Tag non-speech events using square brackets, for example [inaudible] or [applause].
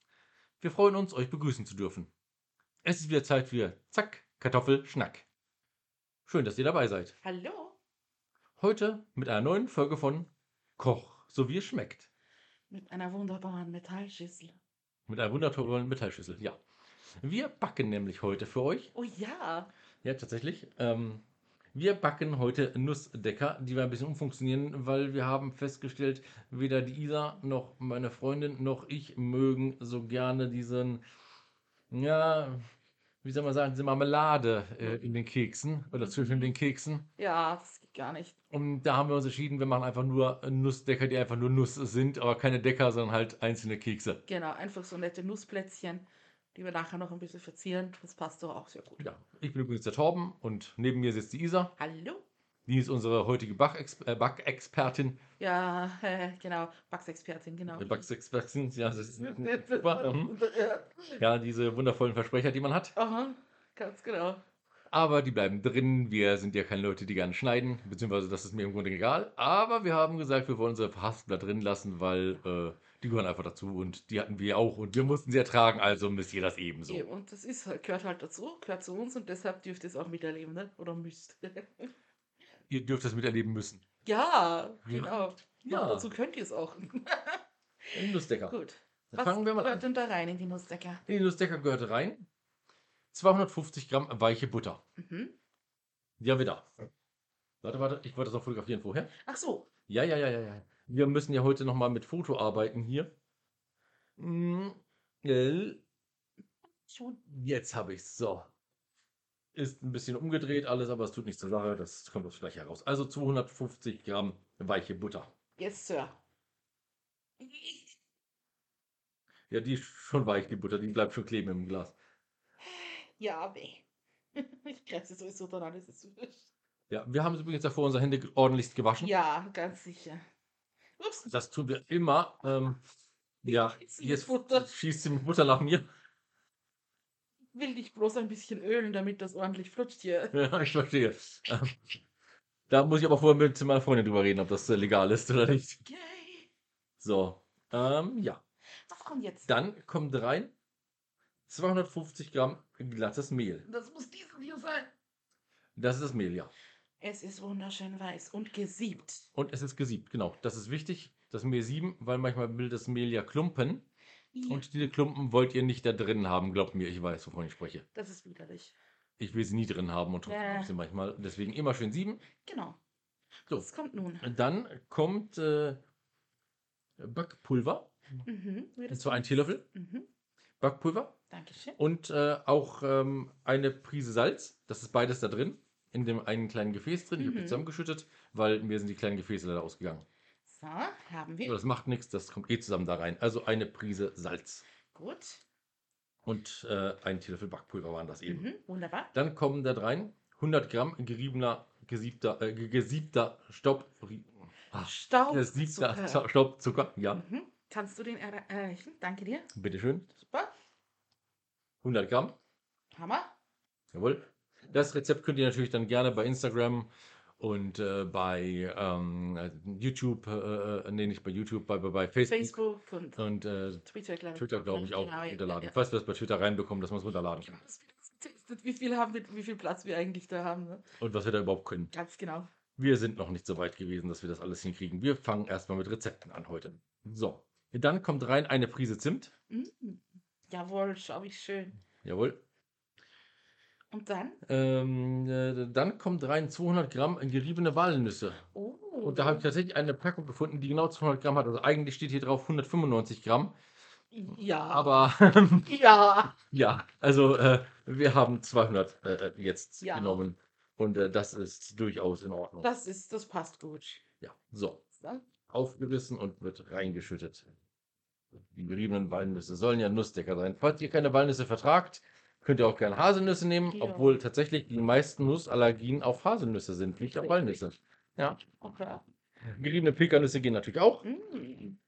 Wir freuen uns, euch begrüßen zu dürfen. Es ist wieder Zeit für Zack, Kartoffel, Schnack. Schön, dass ihr dabei seid. Hallo, Heute mit einer neuen Folge von Koch, so wie es schmeckt. mit einer wunderbaren Metallschüssel. Mit einer wundertollen Metallschüssel, ja. Wir backen nämlich heute für euch. Oh ja, Ja, tatsächlich. Ähm, wir backen heute Nussdecker, die wir ein bisschen umfunktionieren, weil wir haben festgestellt, weder die Isa noch meine Freundin noch ich mögen so gerne diesen, ja, wie soll man sagen, diese Marmelade äh, in den Keksen oder zwischen den Keksen. ja, das geht gar nicht. Und da haben wir uns entschieden, wir machen einfach nur Nussdecker, die einfach nur Nuss sind, aber keine Decker, sondern halt einzelne Kekse. Genau, einfach so nette Nussplätzchen, die wir nachher noch ein bisschen verzieren. Das passt doch auch sehr gut. Ja, ich bin übrigens der Torben und neben mir sitzt die Isa. Hallo, Die ist unsere heutige Backexp äh, Backexpertin. ja, äh, genau, Backsexpertin, genau. Mit Bugs Six Bugs sind, ja, das [laughs] ist super. mhm. äh, Ja, Ja, diese wundervollen Versprecher, die man hat. Aha, ganz genau. Aber die bleiben drin. Wir sind ja keine Leute, die gerne schneiden. Beziehungsweise, das ist mir im Grunde egal. Aber wir haben gesagt, wir wollen unsere Hassblatt drin lassen, weil äh, die gehören einfach dazu. Und die hatten wir auch. Und wir mussten sie ertragen. Also müsst ihr das ebenso. Eben, Und das ist, halt- gehört halt dazu, gehört zu uns und deshalb dürft ihr es auch miterleben, ne? Oder müsst. [laughs] Ihr dürft das miterleben müssen. ja, genau. Ja. Ja. Dazu könnt ihr es auch. Ein Nussdecker. gut. Dann fangen wir mal gehört an. denn da rein in die Nussdecker? In den Nussdecker gehört rein 250 Gramm weiche Butter. Mhm. Die haben wir da. Warte, warte. Ich wollte das noch fotografieren vorher. Ach so, Ja, ja, ja, ja, ja. Wir müssen ja heute nochmal mit Foto arbeiten hier. Mm, äh, schon. Jetzt habe ich es. So. Ist ein bisschen umgedreht alles, aber es tut nichts zur Sache. Das kommt uns gleich heraus. Also 250 Gramm weiche Butter. Yes, Sir. Ja, die ist schon weich, die Butter. Die bleibt schon kleben im Glas. [laughs] Ja, weh. [laughs] Ich kratze sowieso dran, das ist wurscht. Ja, wir haben übrigens davor unsere Hände ge- ordentlichst gewaschen. Ja, ganz sicher. Ups, Das tun wir immer. Ähm, ja, Schießt sie mit jetzt Butter. schießt sie mit Butter nach mir. will dich bloß ein bisschen ölen, damit das ordentlich flutscht hier. Ja, ich verstehe. Ähm, da muss ich aber vorher mit meiner Freundin drüber reden, ob das äh, legal ist oder nicht. Okay. So, ähm, ja. Was kommt jetzt? Dann kommt rein 250 Gramm glattes Mehl. Das muss dieses hier sein. Das ist das Mehl, ja. Es ist wunderschön weiß und gesiebt. Und es ist gesiebt, genau. Das ist wichtig, das Mehl sieben, weil manchmal will das Mehl ja Klumpen. Und diese Klumpen wollt ihr nicht da drin haben, glaubt mir, ich weiß, wovon ich spreche. das ist widerlich. Ich will sie nie drin haben und trotzdem Ja. haben sie manchmal. Deswegen immer schön sieben. Genau. So. Was kommt nun? Dann kommt äh, Backpulver, Mhm. wie und das zwar ein kommt. Teelöffel Mhm. Backpulver. Dankeschön. Und äh, auch ähm, eine Prise Salz. Das ist beides da drin. In dem einen kleinen Gefäß drin. Ich habe die Mhm. zusammengeschüttet, weil mir sind die kleinen Gefäße leider ausgegangen. So, haben wir. Aber das macht nichts, das kommt eh zusammen da rein. Also eine Prise Salz Gut. und äh, ein Teelöffel Backpulver waren das eben. Mhm. Wunderbar. Dann kommen da rein 100 Gramm geriebener, gesiebter, äh, ge- gesiebter Staub. Ach, Staub. gesiebter Zucker. Sta- Staubzucker. Ja, Mhm. Kannst du den erre- erreichen? Danke dir. bitteschön. Super. 100 Gramm. Hammer. Jawohl. Das Rezept könnt ihr natürlich dann gerne bei Instagram und äh, bei ähm, äh, YouTube, äh, äh, nee, nicht bei YouTube, bei, bei, bei Facebook, Facebook und und äh, Twitter, glaube ich. Twitter, glaube ich, auch Genau, ja, runterladen. ja, ja. Falls wir es bei Twitter reinbekommen, dass wir es runterladen Ich können. habe Genau. das wieder getestet, wie viel, haben wir, wie viel Platz wir eigentlich da haben. Ne? Und was wir da überhaupt können. Ganz genau. Wir sind noch nicht so weit gewesen, dass wir das alles hinkriegen. Wir fangen erstmal mit Rezepten an heute. So, dann kommt rein eine Prise Zimt. Mhm. Jawohl, schau ich schön. Jawohl. Und dann? Ähm, äh, dann kommt rein 200 Gramm geriebene Walnüsse. Oh. Und da habe ich tatsächlich eine Packung gefunden, die genau 200 Gramm hat. Also eigentlich steht hier drauf 195 Gramm. Ja. Aber [laughs] Ja. ja, also äh, wir haben 200 äh, äh, jetzt Ja. genommen. Und äh, das ist durchaus in Ordnung. Das ist, das passt gut. ja, so. So. Aufgerissen und wird reingeschüttet. Die geriebenen Walnüsse sollen ja Nussdecker sein. Falls ihr keine Walnüsse vertragt, könnt ihr auch gerne Haselnüsse nehmen, Ja. obwohl tatsächlich die meisten Nussallergien auf Haselnüsse sind, nicht auf Richtig. Walnüsse. Ja. Okay. Geriebene Pekannüsse gehen natürlich auch, Mhm.